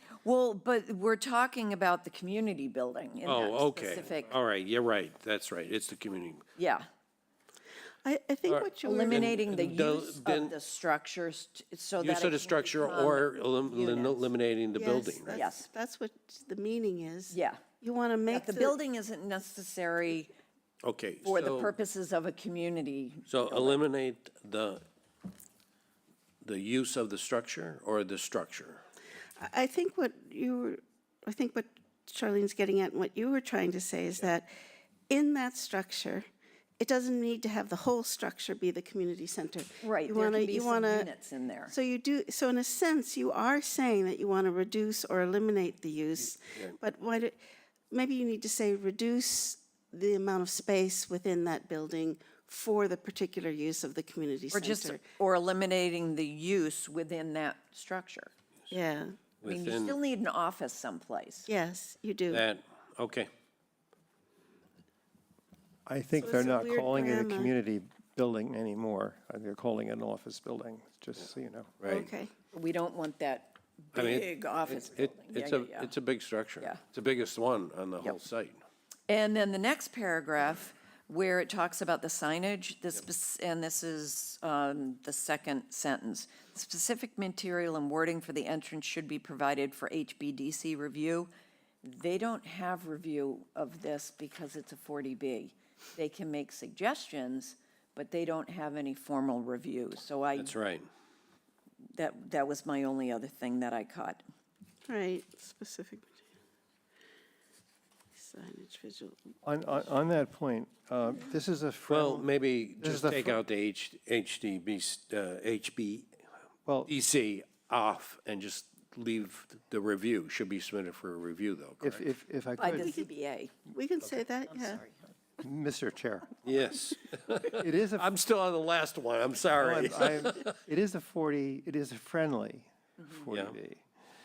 Well, but we're talking about the community building in that Oh, okay, specific, all right, you're right, that's right, it's the community. yeah. I, I think what you were, Eliminating the and the- use then- of the structures t- so that. Use it of the can structure become- or elim- elim- units. eliminating the yes, building, right? that's, Yes. that's what the meaning is. Yeah. You want to make The the. building isn't necessary Okay. for the so- purposes of a community. So eliminate the, the use of the structure or the structure? I- I think what you were, I think what Charlene's getting at, and what you were trying to say is that in that structure, it doesn't need to have the whole structure be the community center. Right, You there wanna- can be you some wanna- units in there. So you do, so in a sense, you are saying that you want to reduce or eliminate the use, but why do, maybe you need to say reduce the amount of space within that building for the particular use of the community Or just, center. or eliminating the use within that structure. Yeah, I mean, you Within- still need an office someplace. yes, you do. That, okay, I think So they're it's a not weird calling it a grammar. community building anymore. I think They're calling it an office building, just so you know. right. Okay. We don't want that I mean, it- big office It, building. Yeah, it's yeah, a, yeah. it's a big structure. Yeah. It's the biggest one on the whole site. And then the next paragraph, where it talks about the signage, the spec- and this is um, the second sentence. Specific material and wording for the entrance should be provided for HBDC review. They don't have review of this because it's a 40B. They can make suggestions, but they don't have any formal review. So I, That's right. that, that was my only other thing that I caught. Right, specific material. Signage visual. On, on, on that point, uh, this is a Well, frown, maybe is just the take fir- out the H, HDB, uh, well, HBDC off and just leave the review. Should be submitted for a review though, if, correct? if, if I By the could, CBA. We can say that, yeah. Mr. Chair, Yes. Oh, it is a, I'm still on the last one, I'm sorry. I'm- I'm- it is a 40, it is a friendly Mm-hmm. 40B.